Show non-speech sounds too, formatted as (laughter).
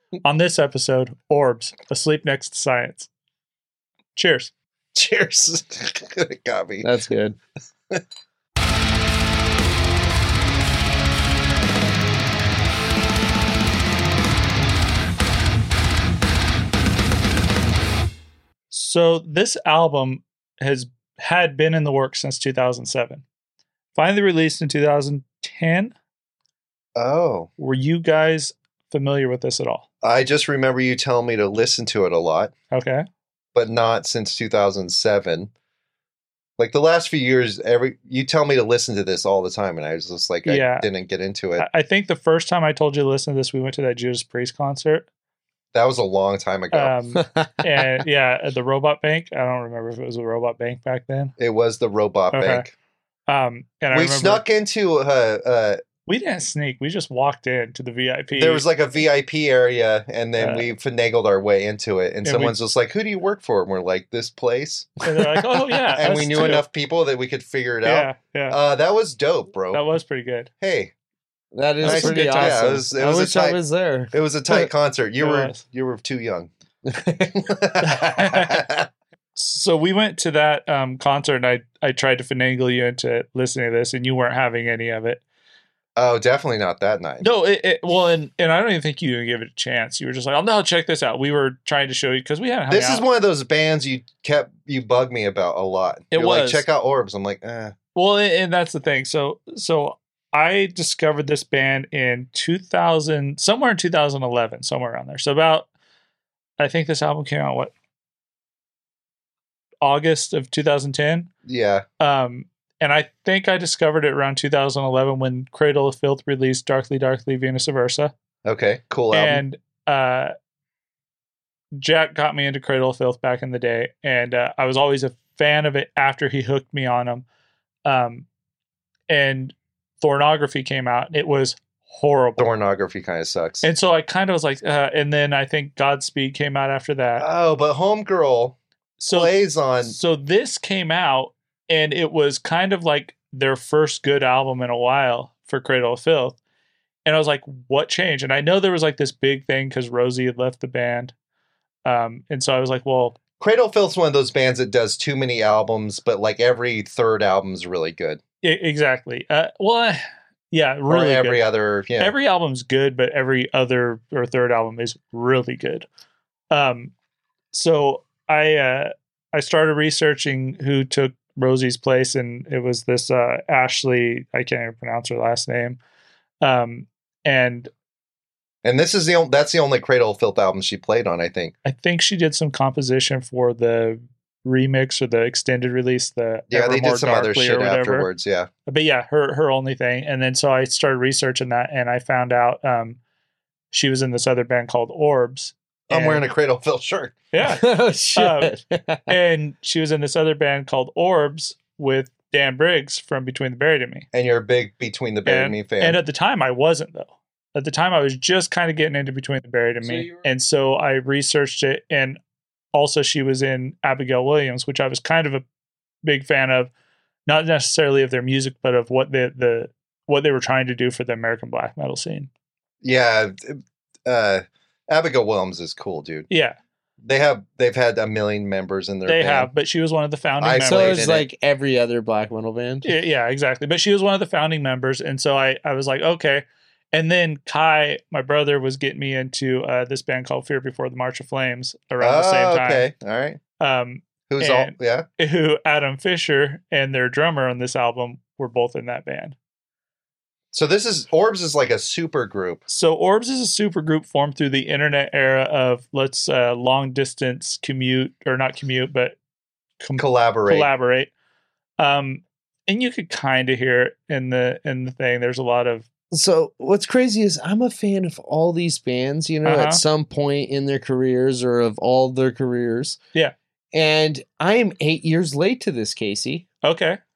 On this episode, Orbs, Asleep Next to Science. Cheers. (laughs) Cheers. it (laughs) got me. That's good. So, this album has had been in the works since 2007. Finally released in 2010. Oh, Were you guys familiar with this at all? I just remember you telling me to listen to it a lot, Okay. but not since 2007. Like the last few years, every you tell me to listen to this all the time, and I was just like, Yeah. Uh, I didn't get into it. I- I think the first time I told you to listen to this, we went to that Judas Priest concert. that was a long time ago. Um, (laughs) and yeah, at the Robot Bank. I don't remember if it was the Robot Bank back then. it was the Robot Okay. Bank. Um, and I we remember snuck into uh, uh, we didn't sneak. We just walked in to the VIP. there was like a VIP area, and then Uh, we finagled our way into it. and And, we- someone's just like, "Who do you work for?" And we're like, "This place." and they're like, oh yeah, (laughs) and we us knew too." enough people that we could figure it Yeah, out. yeah, Uh, that was dope, bro. that was pretty good. hey, that is Nice pretty good awesome. time. Yeah, it was- it I was a wish I tight- was there. It was a (laughs) tight concert. You It were was. you were (laughs) too young. (laughs) So we went to that um, concert, and I I tried to finagle you into listening to this, and you weren't having any of it. oh, definitely not that night. No, it, it well, and and I don't even think you even gave it a chance. You were just like, oh no, check this out. We were trying to show you because we haven't. hung this is out. one of those bands you kept you bug me about a lot. It You're was. like check out Orbs. I'm like, eh. Well, and and that's the thing. So, so I discovered this band in 2000, somewhere in 2011, somewhere around there. So about, I think this album came out what August of 2010. yeah. Um, and I think I discovered it around 2011 when Cradle of Filth released "Darkly, Darkly, Venus Versa," Okay, cool album. and uh, Jack got me into Cradle of Filth back in the day, and uh, I was always a fan of it after he hooked me on them. Um, and Thornography came out; it was horrible, Pornography kind of sucks. and so I kind of was like, uh, and then I think Godspeed came out after that. oh, but Homegirl So, plays on. so this came out, and it was kind of like their first good album in a while for Cradle of Filth. And I was like, what changed? And I know there was like this big thing because Rosie had left the band. Um, and so I was like, well, Cradle Filth's one of those bands that does too many albums, but like every third album's really good. e- exactly. Uh, well, eh, yeah, really or every good. other, yeah. Every album's good, but every other or third album is really good. Um, so I uh, I started researching who took Rosie's place, and it was this uh, Ashley. I can't even pronounce her last name. Um, and and this is the only that's the only Cradle Filth album she played on, I think. I think she did some composition for the remix or the extended release. The Yeah, they Evermore did some other Darkly or shit whatever. afterwards. Yeah. but yeah, her her only thing. And then so I started researching that, and I found out um, she was in this other band called Orbs. I'm And- wearing a Cradle (laughs) Filth shirt. yeah, (laughs) oh shit. (laughs) and she was in this other band called Orbs with Dan Briggs from Between the Buried and Me. And you're a big Between the Buried and Me fan. And at the time, I wasn't though. At the time, I was just kind of getting into Between the Buried and So Me, you were- and so I researched it. And also, she was in Abigail Williams, which I was kind of a big fan of, not necessarily of their music, but of what the the what they were trying to do for the American black metal scene. yeah. Uh, Abigail Williams is cool, dude. Yeah, They have they've had a million members in their they band. have, but she was one of the founding I members. so played it's in it. like every other black metal band. Yeah, yeah, exactly. But she was one of the founding members, and so I, I was like, okay. And then Kai, my brother, was getting me into uh, this band called Fear Before the March of Flames around the same Oh, time. Okay. All right. Um, Who's And- all yeah? who Adam Fisher and their drummer on this album were both in that band. So this is Orbs is like a super group. So Orbs is a supergroup formed through the internet era of let's uh, long distance commute or not commute, but com- Collaborate. collaborate. Um, and you could kind of hear it in the in the thing. There's a lot of So what's crazy is I'm a fan of all these bands, you know, Uh-huh. at some point in their careers or of all their careers. Yeah. And I am eight years late to this, Casey. okay,